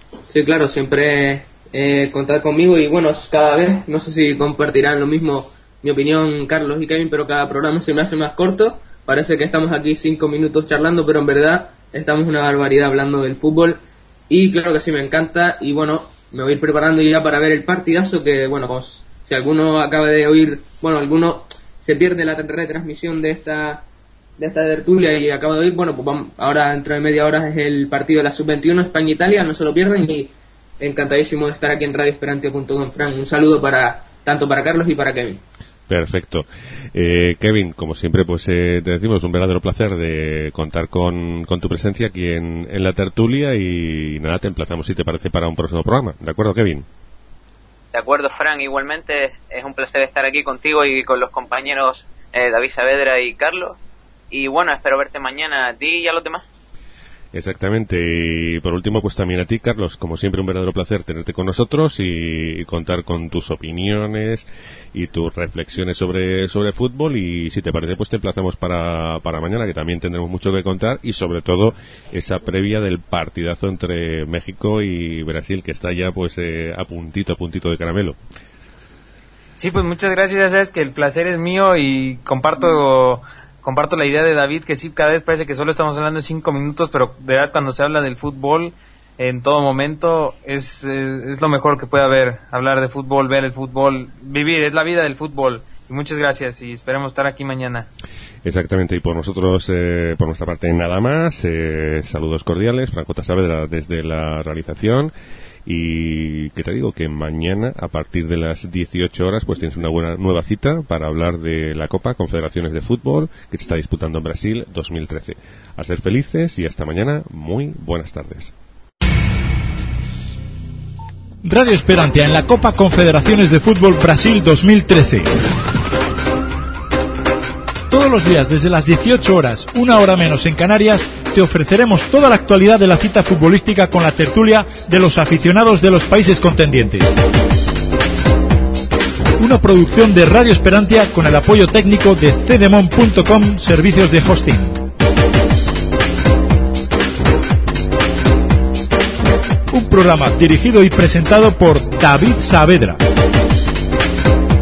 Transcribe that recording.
Sí, claro, siempre eh, contar conmigo y bueno, cada vez, no sé si compartirán lo mismo mi opinión Carlos y Kevin, pero cada programa se me hace más corto. Parece que estamos aquí cinco minutos charlando, pero en verdad estamos una barbaridad hablando del fútbol y claro que sí me encanta y bueno, me voy a ir preparando ya para ver el partidazo que, bueno, pues, si alguno acaba de oír, bueno, alguno se pierde la retransmisión de esta de esta tertulia y acaba de oír, bueno, pues vamos, ahora dentro de media hora es el partido de la Sub-21 España-Italia, no se lo pierdan y encantadísimo de estar aquí en radioesperantio.com, Fran. Un saludo para tanto para Carlos y para Kevin. Perfecto. Eh, Kevin, como siempre, pues eh, te decimos un verdadero placer de contar con, con tu presencia aquí en, en, la tertulia y nada, te emplazamos si te parece para un próximo programa. ¿De acuerdo, Kevin? De acuerdo, Fran. Igualmente es un placer estar aquí contigo y con los compañeros eh, David Saavedra y Carlos. Y bueno, espero verte mañana a ti y a los demás. Exactamente. Y por último, pues también a ti, Carlos, como siempre, un verdadero placer tenerte con nosotros y, contar con tus opiniones y tus reflexiones sobre, sobre fútbol. Y si te parece, pues te emplazamos para, para mañana, que también tendremos mucho que contar y sobre todo esa previa del partidazo entre México y Brasil, que está ya pues eh, a puntito, a puntito de caramelo. Sí, pues muchas gracias. Ya sabes que el placer es mío y comparto comparto la idea de David que sí, cada vez parece que solo estamos hablando de cinco minutos, pero de verdad cuando se habla del fútbol en todo momento es, es, lo mejor que puede haber, hablar de fútbol, ver el fútbol, vivir, es la vida del fútbol. Y muchas gracias y esperemos estar aquí mañana. Exactamente, y por nosotros, eh, por nuestra parte, nada más. Eh, saludos cordiales, Franco Saavedra desde la realización. Y que te digo que mañana, a partir de las 18 horas, pues tienes una buena nueva cita para hablar de la Copa Confederaciones de Fútbol que se está disputando en Brasil 2013. A ser felices y hasta mañana. Muy buenas tardes. Radio Esperantia en la Copa Confederaciones de Fútbol Brasil 2013. Todos los días desde las 18 horas, una hora menos en Canarias, te ofreceremos toda la actualidad de la cita futbolística con la tertulia de los aficionados de los países contendientes. Una producción de Radio Esperantia con el apoyo técnico de cdemon.com Servicios de Hosting. Un programa dirigido y presentado por David Saavedra.